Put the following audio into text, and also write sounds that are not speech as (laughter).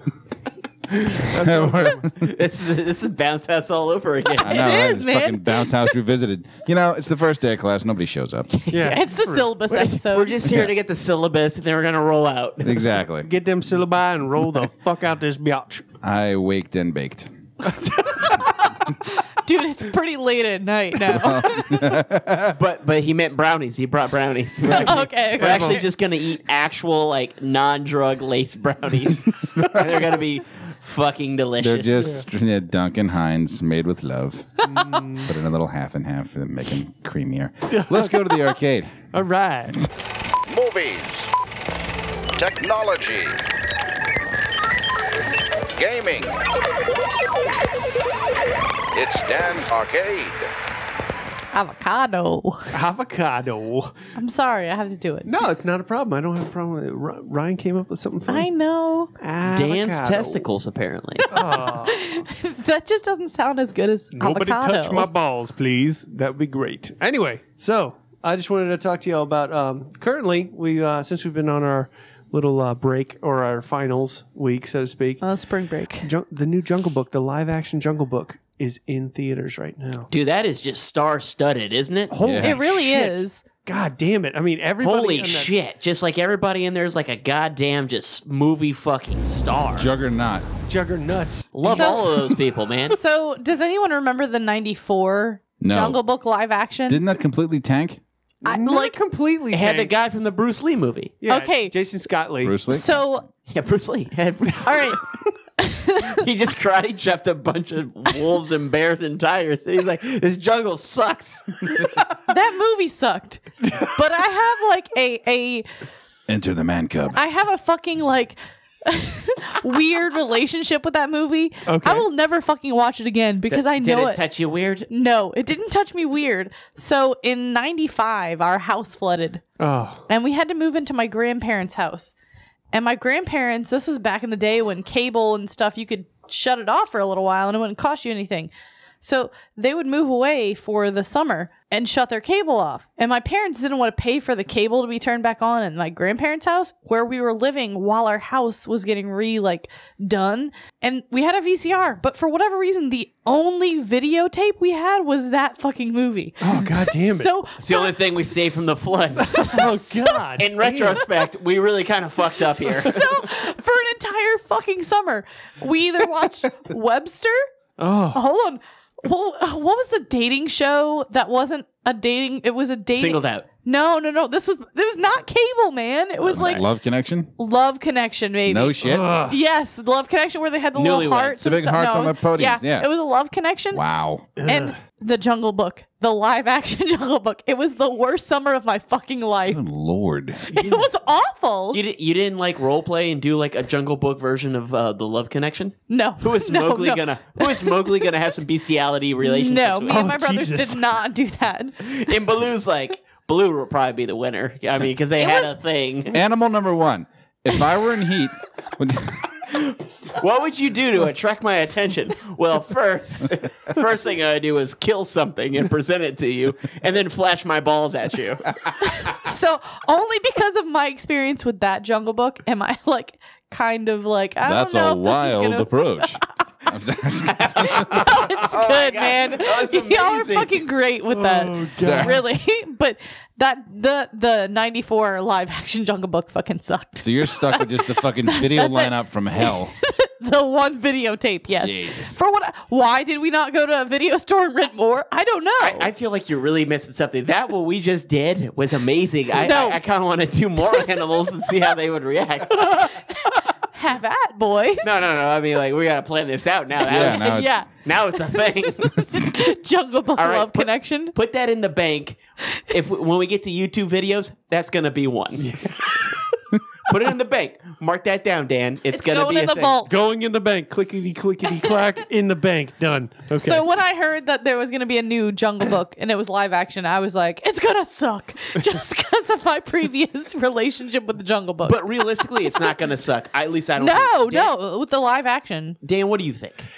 (laughs) this is this is bounce house all over again. I know, It right? is, It's man. fucking bounce house revisited. You know, it's the first day of class. Nobody shows (laughs) up. Yeah. (laughs) It's the syllabus episode. We're just here to get the syllabus, and then we're gonna roll out. exactly. Get them syllabi and roll (laughs) the fuck out this biatch. I waked and baked. (laughs) Dude, it's pretty late at night (laughs) (laughs) now. (laughs) But but he meant brownies. He brought brownies. (laughs) We're actually, okay. we're okay. actually just gonna eat actual like non-drug lace brownies. (laughs) They're gonna be fucking They're delicious. just yeah, Duncan Hines made with love. Mm. Put in a little half and half and make them (laughs) creamier. Let's go to the arcade. All right. movies, technology, gaming. It's Dan's Arcade. Avocado. Avocado. I'm sorry, I have to do it. No, it's not a problem. I don't have a problem with it. Ry- Ryan came up with something I funny. know. Dan's testicles, (laughs) apparently. That just doesn't sound as good as Nobody avocado. touch my balls, please. That would be great. Anyway, so I just wanted to talk to y'all about um, currently we uh, since we've been on our little uh, break or our finals week, so to speak. Uh. Oh, spring break. Jun- the new Jungle Book, the live action Jungle Book, is in theaters right now. Dude, that is just star-studded, isn't it? Holy Yeah. It really shit. is. God damn it! I mean, everybody. Holy in that- shit! Just like everybody in there is like a goddamn just movie fucking star. Juggernaut. Juggernauts. Love So- all of those people, (laughs) man. So, does anyone remember the 94 No. Jungle Book live action? Didn't that completely tank? I, Not like completely. it had the tanked. guy from the Bruce Lee movie. Yeah, Okay. Jason Scott Lee. Bruce Lee? so, Yeah, Bruce Lee. Had Bruce- all right. he just karate chopped a bunch of wolves and bears and tigers. And he's like, this jungle sucks. that movie sucked. But I have like a a Enter the man cub. I have a fucking like (laughs) weird relationship with that movie. Okay. I will never fucking watch it again because I Did know it, it. touch you weird? no, it didn't touch me weird. So in 95 our house flooded Oh, and we had to move into my grandparents' house. And my grandparents, this was back in the day when cable and stuff you could shut it off for a little while and it wouldn't cost you anything. So they would move away for the summer and shut their cable off. And my parents didn't want to pay for the cable to be turned back on in my grandparents' house where we were living while our house was getting re like done. And we had a VCR, but for whatever reason the only videotape we had was that fucking movie. oh, god damn it! So It's (laughs) the only thing we saved from the flood. (laughs) oh god. In damn. retrospect, we really kind of fucked up here. (laughs) so for an entire fucking summer, we (laughs) either watched Webster. Oh. Hold on. What, what was the dating show that wasn't a dating? It was a dating. Singled out. No, no, no. This was this was not cable, man. It was like Love connection? Love Connection, maybe. No shit. Yes, Love Connection, where they had the Newlyweds. little hearts, The and big stuff. hearts on the podiums, yeah. it was a Love Connection. Wow. And the Jungle Book, the live action (laughs) Jungle Book. It was the worst summer of my fucking life. Good lord. It was awful. You, di- you didn't like role play and do like a Jungle Book version of uh, the Love Connection? no, Who is (laughs) no, Mowgli no. gonna? Who is Mowgli gonna have some bestiality relationships? (laughs) No, with? me and my brothers Jesus. did not do that. And Baloo's like, Baloo will probably be the winner. I mean, because they had a thing. Animal number one. If I were in heat, would- What would you do to attract my attention? Well, first, first thing I do is kill something and present it to you, and then flash my balls at you. So only because of my experience with that Jungle Book am I like kind of like (laughs) I that's a don't know if wild this is gonna. approach. I'm sorry. (laughs) Oh, (laughs) it's good, man. That was (laughs) Y'all are amazing. Oh, fucking great with that, God. really. (laughs) But that the the '94 live action Jungle Book fucking sucked. So you're stuck with just the fucking video lineup from hell. the one videotape. Yes. Jesus. For what? Why did we not go to a video store and rent more? I don't know. I, I feel like you're really missing something. That what we just did was amazing. I, No. I, I kind of want to do more (laughs) animals and see how they would react. Have at boys. No, no, no. I mean, like we gotta plan this out now. Yeah, That- now it's, yeah. now it's a thing. (laughs) Jungle Book All right, Love put- Connection. Put that in the bank. If when we get to YouTube videos, that's gonna be one. Put it in the bank. Mark that down, Dan. It's, It's gonna going be in a the thing. vault. Going in the bank, clickety clickety (laughs) clack in the bank. Done. Okay. So when I heard that there was going to be a new Jungle Book and it was live action, I was like, it's going to suck (laughs) just because of my previous (laughs) relationship with the Jungle Book. But realistically, it's not gonna suck. I, at least I don't. no, think. Dan, no, with the live action. Dan, what do you think?